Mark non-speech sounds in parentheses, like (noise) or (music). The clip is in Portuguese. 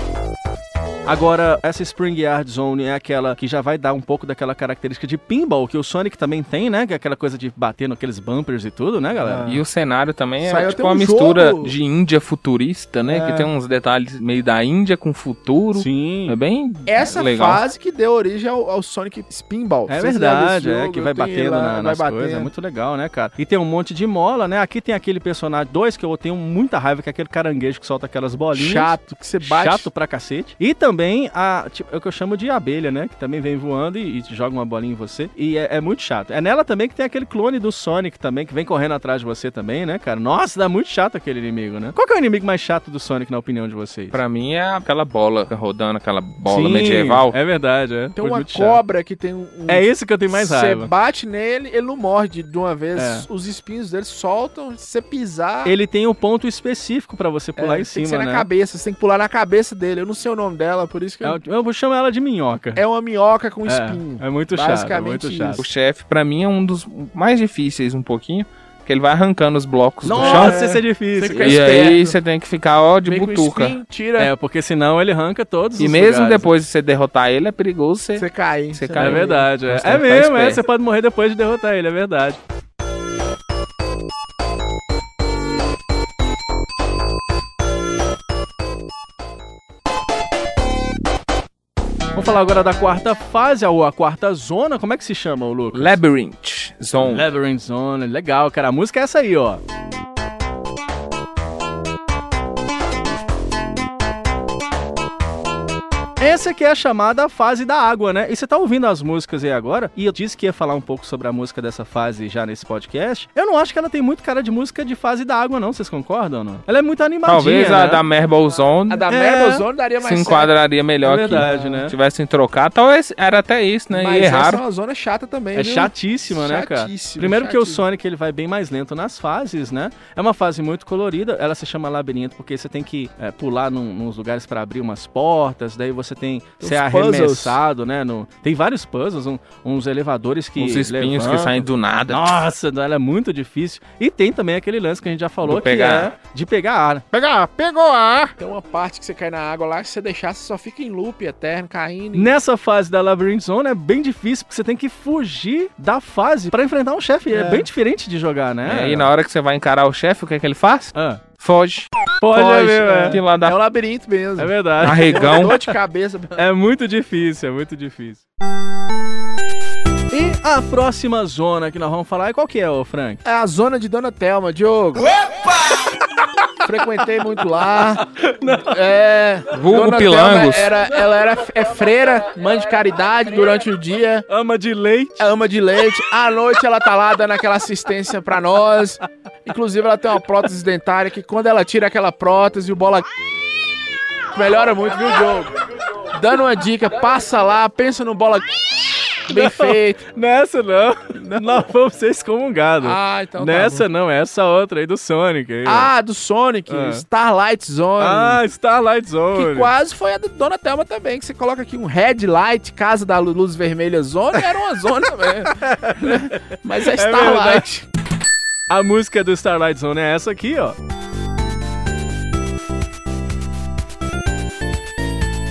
Agora, essa Spring Yard Zone é aquela que já vai dar um pouco daquela característica de pinball que o Sonic também tem, né? Que é aquela coisa de bater naqueles bumpers e tudo, né, galera? E o cenário também é Saiu até tipo uma um mistura jogo. de Índia futurista, né? É. Que tem uns detalhes meio da Índia com futuro. Sim. É bem Essa legal. fase que deu origem ao, ao Sonic Spinball. É Vocês lembram desse verdade, é, jogo? que vai Eu tenho batendo lá, na, vai nas batendo. coisas, é muito legal, né, cara? E tem um monte de mola, né? Aqui tem aquele personagem dois que eu tenho muita raiva, que é aquele caranguejo que solta aquelas bolinhas. Chato, que você bate. Chato pra cacete. E também a, tipo, é o que eu chamo de abelha, né? Que também vem voando e, e te joga uma bolinha em você. E é, é muito chato. É nela também que tem aquele clone do Sonic também, que vem correndo atrás de você também, né, cara? Nossa, dá muito chato aquele inimigo, né? Qual que é o inimigo mais chato do Sonic, na opinião de vocês? Pra mim é aquela bola rodando, aquela bola Sim, medieval. É verdade, é. Tem Foi uma muito chato. cobra que tem um. um- É esse que eu tenho mais raiva. Você bate nele, ele não morde de uma vez. É. Os espinhos dele soltam. Se você pisar. Ele tem um ponto específico pra você pular é, em tem que cima, ser né? na cabeça, você tem que pular na cabeça dele. Eu não sei o nome dela, por isso que É eu- o- Eu vou chamar ela de minhoca. é uma minhoca com É, espinho. é muito chato, é Basicamente muito isso. chato. O chefe, pra mim, é um dos mais difíceis um pouquinho, que ele vai arrancando os blocos do chão. Nossa, isso é difícil. E aí você tem que ficar, ó, de butuca. tira. É, porque senão ele arranca todos E os mesmo lugares. depois de você derrotar ele, é perigoso você... Você cai. Você cai. É verdade, é. Você tem É tá que ficar mesmo, é. esperto. Você pode morrer depois de derrotar ele, é verdade. Vamos falar agora da quarta fase, ou a quarta zona. Como é que se chama, ô Lucas? Labyrinth Zone. Labyrinth Zone, legal, cara. A música é essa aí, ó. Essa que é a chamada fase da água, né? E você tá ouvindo as músicas aí agora, e eu disse que ia falar um pouco sobre a música dessa fase já nesse podcast. Eu não acho que ela tem muito cara de música de fase da água, não. Vocês concordam ou não? Ela é muito animadinha, Talvez a né? da Marble Zone. A da É, Marble Zone daria Se mais enquadraria melhor É verdade, que né? tivessem trocado. Talvez era até isso, né? Mas e essa é erraram. uma zona chata também, É viu? chatíssima, né, cara? Chatíssima, Primeiro que o chatíssima. Sonic ele vai bem mais lento nas fases, né? É uma fase muito colorida, ela se chama labirinto porque você tem que é, pular num, nos lugares pra abrir umas portas, daí você tem Os ser puzzles. arremessado, né? no- tem vários puzzles, um- uns elevadores que Uns espinhos levantam. que saem do nada. Nossa, ela é muito difícil. E tem também aquele lance que a gente já falou Do que pegar é ar. de pegar ar. Pegar, pegou ar. Tem uma parte que você cai na água lá, se você deixar, você só fica em loop eterno, caindo. Nessa fase da Labyrinth Zone é bem difícil, porque você tem que fugir da fase pra enfrentar um chefe. É. É. bem diferente de jogar, né? Ah. É, e na hora que você vai encarar o chefe, o que é que ele faz? Foge. Pode Foge, ver, é. é. Que lá da É um labirinto mesmo. É verdade. Arregão. Dor de cabeça. É muito difícil, é muito difícil. E a próxima zona que nós vamos falar é qual que é, ô Frank? É a zona de Dona Telma, Diogo. Frequentei muito lá. É. Vulgo Dona Pilangos. Thelma Era, ela era é freira, mãe de caridade durante o dia. Ama de leite. Ama de leite. À noite ela tá lá dando aquela assistência pra nós. Inclusive ela tem uma prótese dentária que quando ela tira aquela prótese, o bola melhora muito, viu, Diogo? Dando uma dica, passa lá, pensa no bola bem feito. Nessa não. Nós vamos ser excomungados. Ah, (laughs) então tá Nessa não, é essa outra aí do Sonic. aí, ó. Ah, do Sonic, Ah. Starlight Zone. Ah, Starlight Zone. Que quase foi a da Dona Thelma também, que você coloca aqui um red light, casa da luz vermelha zona, era uma zona mesmo. Mas é Starlight. verdade. a música do Starlight Zone é essa aqui, ó.